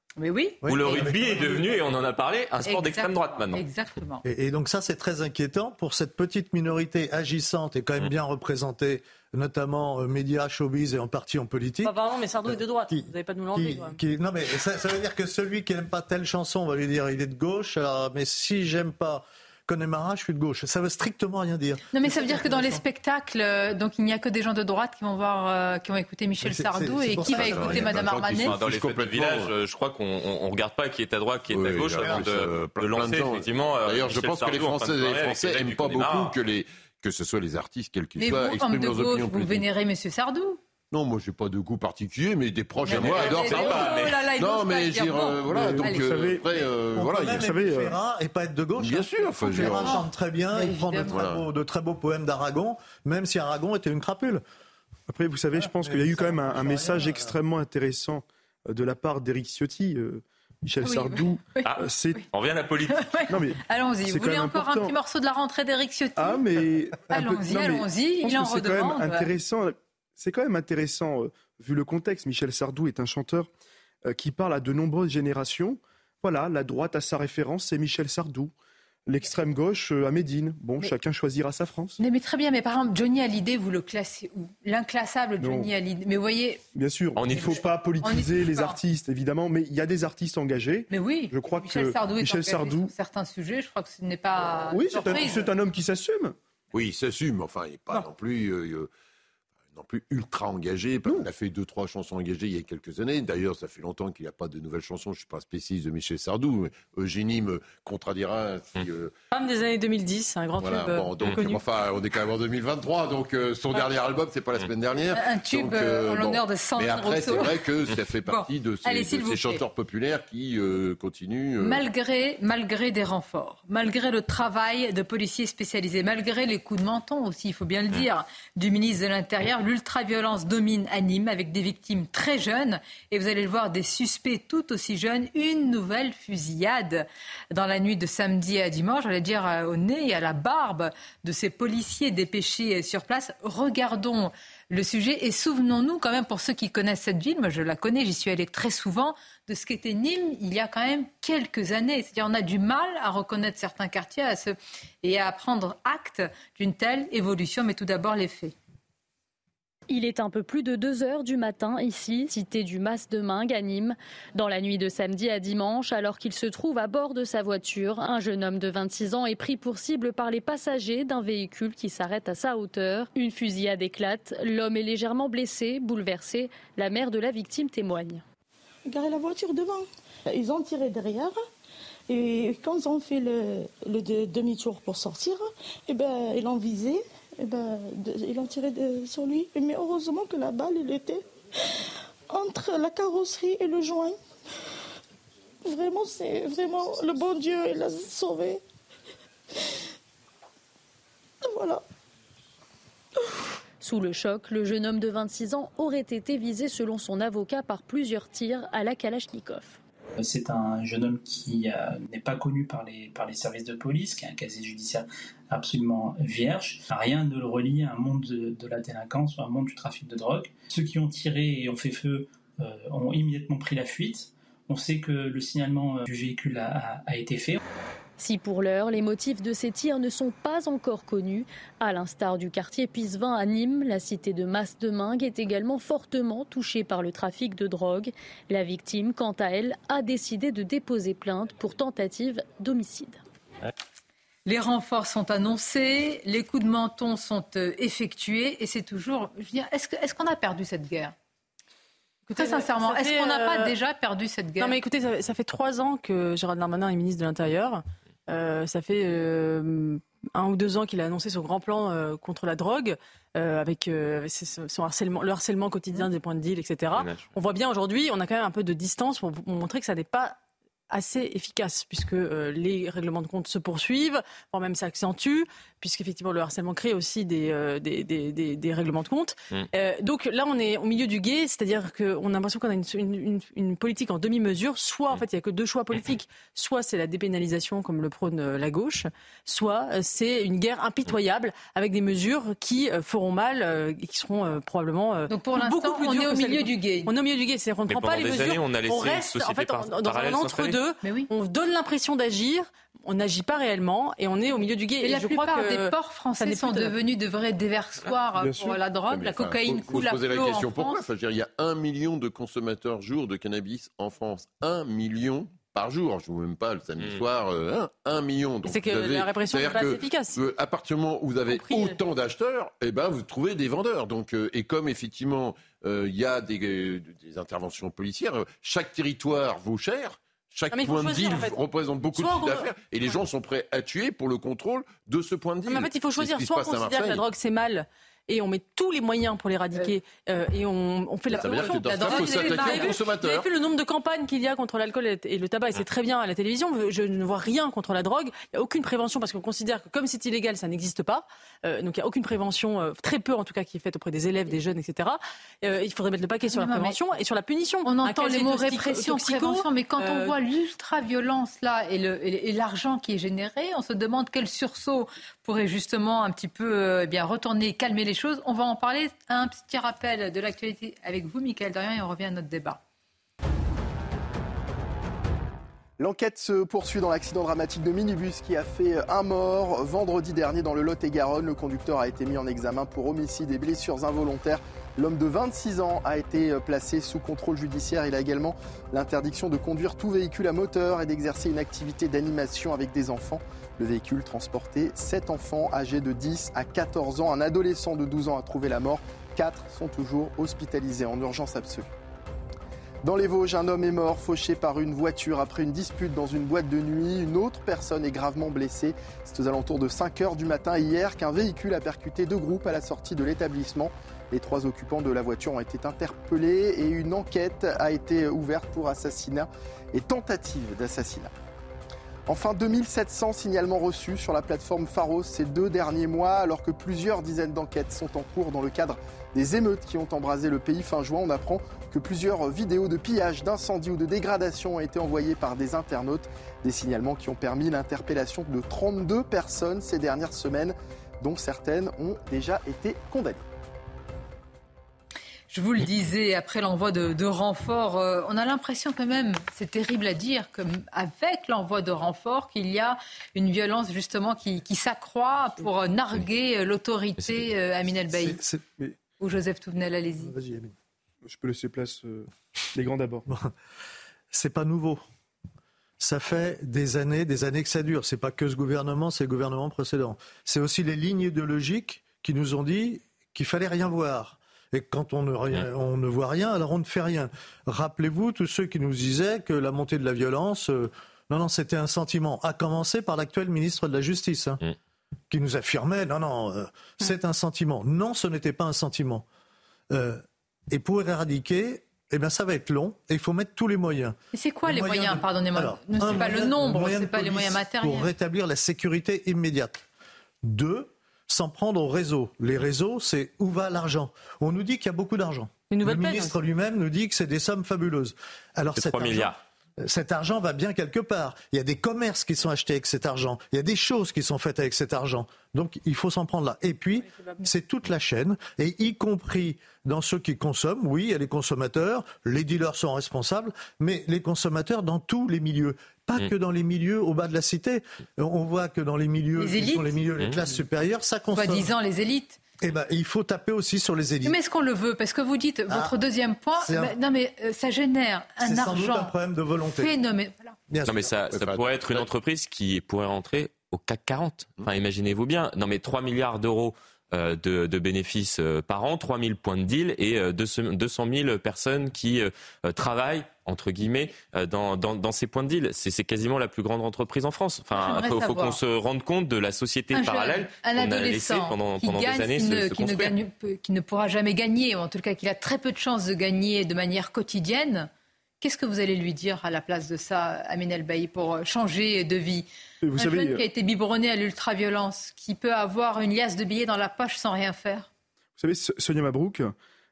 Mais oui. Où le rugby est devenu, et on en a parlé, un sport d'extrême droite maintenant. Exactement. Et, donc ça, c'est très inquiétant pour cette petite minorité agissante et quand même mmh. bien représentée, notamment euh, médias, showbiz et en partie en politique. Bah, pardon, mais Sardou est de droite. Vous n'avez pas de nous l'enlever. Non, mais ça, ça, veut dire que celui qui n'aime pas telle chanson, on va lui dire il est de gauche. Alors, mais si j'aime pas Connemara, je suis de gauche. Ça veut strictement rien dire. Non, mais ça veut dire que dans les spectacles, euh, donc il n'y a que des gens de droite qui vont voir, euh, qui vont écouter Michel Sardou et qui va écouter Madame Armanet. Dans les fêtes de village, euh, je crois qu'on ne regarde pas qui est à droite, qui est à gauche avant de, de lancer effectivement. D'ailleurs, je pense que les Français, les Français aiment pas beaucoup que les que ce soit les artistes, quels qu'ils soient, expriment leurs opinions. Vous vénérez M. Sardou non, moi j'ai pas de goût particulier, mais des proches à moi adorent ça. non, mais j'ai voilà, donc euh, après, euh, voilà, vous savez, euh, et pas être de gauche. Bien hein. sûr, Ferrat chante très bien, il prend de très, beaux, de très beaux poèmes d'Aragon, même si Aragon était une crapule. Après, vous savez, je pense qu'il y a eu quand même un, message extrêmement intéressant de la part d'Éric Ciotti. Michel Sardou, ah, c'est... On revient à la politique. allons-y. Vous voulez encore un petit morceau de la rentrée d'Éric Ciotti? Ah, mais allons-y, allons-y. Il en redemande. C'est quand même intéressant c'est quand même intéressant, euh, vu le contexte. Michel Sardou est un chanteur euh, qui parle à de nombreuses générations. Voilà, la droite a sa référence, c'est Michel Sardou. L'extrême gauche euh, à Médine. Bon, chacun choisira sa France. Mais, très bien, mais par exemple, Johnny Hallyday, vous le classez où? L'inclassable Johnny Hallyday. Mais vous voyez. Bien sûr, il ne faut pas politiser les artistes, évidemment, mais il y a des artistes engagés. Mais oui, je crois Michel que Sardou Michel Sardou. Sur certains sujets, je crois que ce n'est pas. Oui, c'est un, homme qui s'assume. Oui, il s'assume, enfin, il n'est pas non, plus non plus ultra engagé. On a fait deux, trois chansons engagées il y a quelques années. D'ailleurs, ça fait longtemps qu'il n'y a pas de nouvelles chansons. Je ne suis pas spécialiste de Michel Sardou. Mais Eugénie me contradira. Si, hum. euh, Femme des années 2010, un grand tube. Bon, donc, enfin, on est quand même en 2023. Donc, euh, son dernier album, c'est pas la semaine dernière. Un tube euh, en l'honneur de Sandrine Mais après, c'est vrai que ça fait partie de ces, chanteurs populaires qui continuent. Malgré, malgré des renforts, malgré le travail de policiers spécialisés, malgré les coups de menton aussi, il faut bien le hum. dire, du ministre de l'Intérieur, l'ultra-violence domine à Nîmes avec des victimes très jeunes et vous allez le voir, des suspects tout aussi jeunes. Une nouvelle fusillade dans la nuit de samedi à dimanche, j'allais dire euh, au nez et à la barbe de ces policiers dépêchés sur place. Regardons le sujet et souvenons-nous quand même pour ceux qui connaissent cette ville, moi je la connais, j'y suis allée très souvent, de ce qu'était Nîmes il y a quand même quelques années. C'est-à-dire on a du mal à reconnaître certains quartiers et à prendre acte d'une telle évolution, mais tout d'abord les faits. Il est un peu plus de 2 heures du matin ici, cité du Mas de Mingue à. Dans la nuit de samedi à dimanche, alors qu'il se trouve à bord de sa voiture, un jeune homme de 26 ans est pris pour cible par les passagers d'un véhicule qui s'arrête à sa hauteur. Une fusillade éclate. L'homme est légèrement blessé, bouleversé. La mère de la victime témoigne. Garé la voiture devant. Ils ont tiré derrière. Et quand ils ont fait le, demi-tour pour sortir, eh ben, ils l'ont visé et ben, de, sur lui. Mais heureusement que la balle, elle était entre la carrosserie et le joint. Vraiment, c'est vraiment le bon Dieu, il l'a sauvé. Voilà. Sous le choc, le jeune homme de 26 ans aurait été visé, selon son avocat, par plusieurs tirs à la Kalachnikov. C'est un jeune homme qui euh, n'est pas connu par les, services de police, qui a un casier judiciaire absolument vierge. Rien ne le relie à un monde de, la délinquance ou à un monde du trafic de drogue. Ceux qui ont tiré et ont fait feu euh, ont immédiatement pris la fuite. On sait que le signalement euh, du véhicule a été fait. Si pour l'heure, les motifs de ces tirs ne sont pas encore connus, à l'instar du quartier Pisevin à Nîmes, la cité de Masse-de-Mingue est également fortement touchée par le trafic de drogue. La victime, quant à elle, a décidé de déposer plainte pour tentative d'homicide. Les renforts sont annoncés, les coups de menton sont euh, effectués et c'est toujours. Est-ce qu'on a perdu cette guerre? Très sincèrement, est-ce qu'on n'a pas euh, déjà perdu cette guerre? Non, mais écoutez, ça, ça, fait trois ans que Gérald Darmanin est ministre de l'Intérieur. Euh, ça fait euh, un ou deux ans qu'il a annoncé son grand plan euh, contre la drogue, avec son harcèlement, le harcèlement quotidien des points de deal, etc. On voit bien aujourd'hui, on a quand même un peu de distance pour montrer que ça n'est pas assez efficace puisque les règlements de compte se poursuivent, voire même s'accentuent puisqu'effectivement le harcèlement crée aussi des, euh, des, des, des, règlements de compte. Mm. Euh, donc là, on est au milieu du guet, c'est-à-dire qu'on a l'impression qu'on a une, une, une, politique en demi-mesure. Soit, en mm. fait, il n'y a que deux choix politiques. Soit c'est la dépénalisation, comme le prône euh, la gauche, soit c'est une guerre impitoyable avec des mesures qui feront mal et qui seront probablement donc pour l'instant, on est au milieu du guet. On est au milieu du guet, c'est-à-dire qu'on ne prend pas les mesures. on, a laissé on reste en fait dans, dans un entre-deux. On donne l'impression d'agir, on n'agit pas réellement et on est au milieu du guet. Et, la je plupart crois que des ports français sont devenus de vrais déversoirs ah, pour la drogue. la cocaïne coule à flot la question en pourquoi enfin, Il y a un million de consommateurs jour de cannabis en France. Un million par jour. Je ne vous même pas le samedi hmm. soir, euh, un, million. C'est que la répression n'est pas efficace. Euh, à partir du moment où vous avez autant d'acheteurs, eh ben, vous trouvez des vendeurs. Donc, euh, et comme effectivement, il y a des, des, interventions policières, chaque territoire vaut cher. Chaque point de deal représente beaucoup de chiffre d'affaires et les gens sont prêts à tuer pour le contrôle de ce point de deal. en fait, il faut choisir. Soit on considère que la drogue c'est mal et on met tous les moyens pour l'éradiquer euh, et on, on, fait la prévention. Vous avez vu le nombre de campagnes qu'il y a contre l'alcool et le tabac et c'est très bien à la télévision. Je ne vois rien contre la drogue. Il n'y a aucune prévention parce qu'on considère que comme c'est illégal, ça n'existe pas. Euh, donc il n'y a aucune prévention, euh, très peu en tout cas, qui est faite auprès des élèves, des jeunes, etc. il faudrait mettre le paquet sur la prévention et sur la punition. On entend les mots répression, prévention, mais quand on voit l'ultra-violence là et l'argent qui est généré, on se demande quel sursaut pourrait justement un petit peu bien retourner, calmer les choses. On va en parler. Un petit rappel de l'actualité avec vous, Michael Dorian, et on revient à notre débat. L'enquête se poursuit dans l'accident dramatique de minibus qui a fait un mort vendredi dernier dans le Lot-et-Garonne. Le conducteur a été mis en examen pour homicide et blessures involontaires. L'homme de 26 ans a été placé sous contrôle judiciaire. Il a également l'interdiction de conduire tout véhicule à moteur et d'exercer une activité d'animation avec des enfants. Le véhicule transportait 7 enfants âgés de 10 à 14 ans. Un adolescent de 12 ans a trouvé la mort. 4 sont toujours hospitalisés en urgence absolue. Dans les Vosges, un homme est mort fauché par une voiture après une dispute dans une boîte de nuit. Une autre personne est gravement blessée. C'est aux alentours de 5 heures du matin hier qu'un véhicule a percuté deux groupes à la sortie de l'établissement. Les trois occupants de la voiture ont été interpellés et une enquête a été ouverte pour assassinat et tentative d'assassinat. Enfin, 2700 signalements reçus sur la plateforme Pharos ces deux derniers mois, alors que plusieurs dizaines d'enquêtes sont en cours dans le cadre des émeutes qui ont embrasé le pays fin juin. On apprend que plusieurs vidéos de pillage, d'incendie ou de dégradation ont été envoyées par des internautes. Des signalements qui ont permis l'interpellation de 32 personnes ces dernières semaines, dont certaines ont déjà été condamnées. Je vous le disais, après l'envoi de, renforts, euh, on a l'impression quand même, c'est terrible à dire, qu'avec l'envoi de renforts, qu'il y a une violence justement qui, s'accroît pour narguer l'autorité euh, Amin El Ou Joseph Touvenel, allez-y. Vas-y, Amin. Je peux laisser place euh, les grands d'abord. c'est pas nouveau. Ça fait des années, des années que ça dure. C'est pas que ce gouvernement, c'est le gouvernement précédent. C'est aussi les lignes idéologiques qui nous ont dit qu'il fallait rien voir et quand on ne, on ne voit rien, alors on ne fait rien. Rappelez-vous tous ceux qui nous disaient que la montée de la violence, euh, non, non, c'était un sentiment, à commencer par l'actuel ministre de la Justice, hein, mm. qui nous affirmait, non, non, euh, c'est un sentiment. Non, ce n'était pas un sentiment. Euh, et pour éradiquer, eh bien, ça va être long et il faut mettre tous les moyens. Et c'est quoi les, moyens, Pardonnez-moi. Ne c'est pas le nombre, c'est pas les moyens matériels. Pour rétablir la sécurité immédiate. Deux, s'en prendre aux réseaux. Les réseaux, c'est où va l'argent? On nous dit qu'il y a beaucoup d'argent. Le ministre lui-même nous dit que c'est des sommes fabuleuses. Alors, c'est 3 milliards cet argent va bien quelque part. Il y a des commerces qui sont achetés avec cet argent. Il y a des choses qui sont faites avec cet argent. Donc il faut s'en prendre là. Et puis, c'est toute la chaîne, et y compris dans ceux qui consomment. Oui, il y a les consommateurs, les dealers sont responsables, mais les consommateurs dans tous les milieux. Pas mm. que dans les milieux au bas de la cité. On voit que dans les milieux les qui sont les milieux, les mm. classes supérieures, ça consomme. Soi-disant les élites. Eh ben, il faut taper aussi sur les élites. Mais est-ce qu'on le veut? Parce que vous dites, ah. votre deuxième point, non mais euh, ça génère un argent. C'est un problème de volonté. Phénomène. Non mais ça, ça pourrait être une entreprise qui pourrait rentrer au CAC 40. Enfin, imaginez-vous bien. Non mais 3 milliards d'euros de, de, bénéfices euh, par an, 3000 points de deal et 200 000 personnes qui travaillent entre guillemets, dans, dans, dans, ces points de deal. C'est quasiment la plus grande entreprise en France. Enfin, il faut, qu'on se rende compte de la société parallèle qu'on a laissée pendant, pendant des années qui ne, qui, ne gagne, qui ne pourra jamais gagner, ou en tout cas qui a très peu de chances de gagner de manière quotidienne. Qu'est-ce que vous allez lui dire à la place de ça, Amin El Bailly, pour changer de vie vous Un savez, jeune qui a été biberonné à l'ultraviolence, qui peut avoir une liasse de billets dans la poche sans rien faire? Vous savez, Sonia Mabrouk,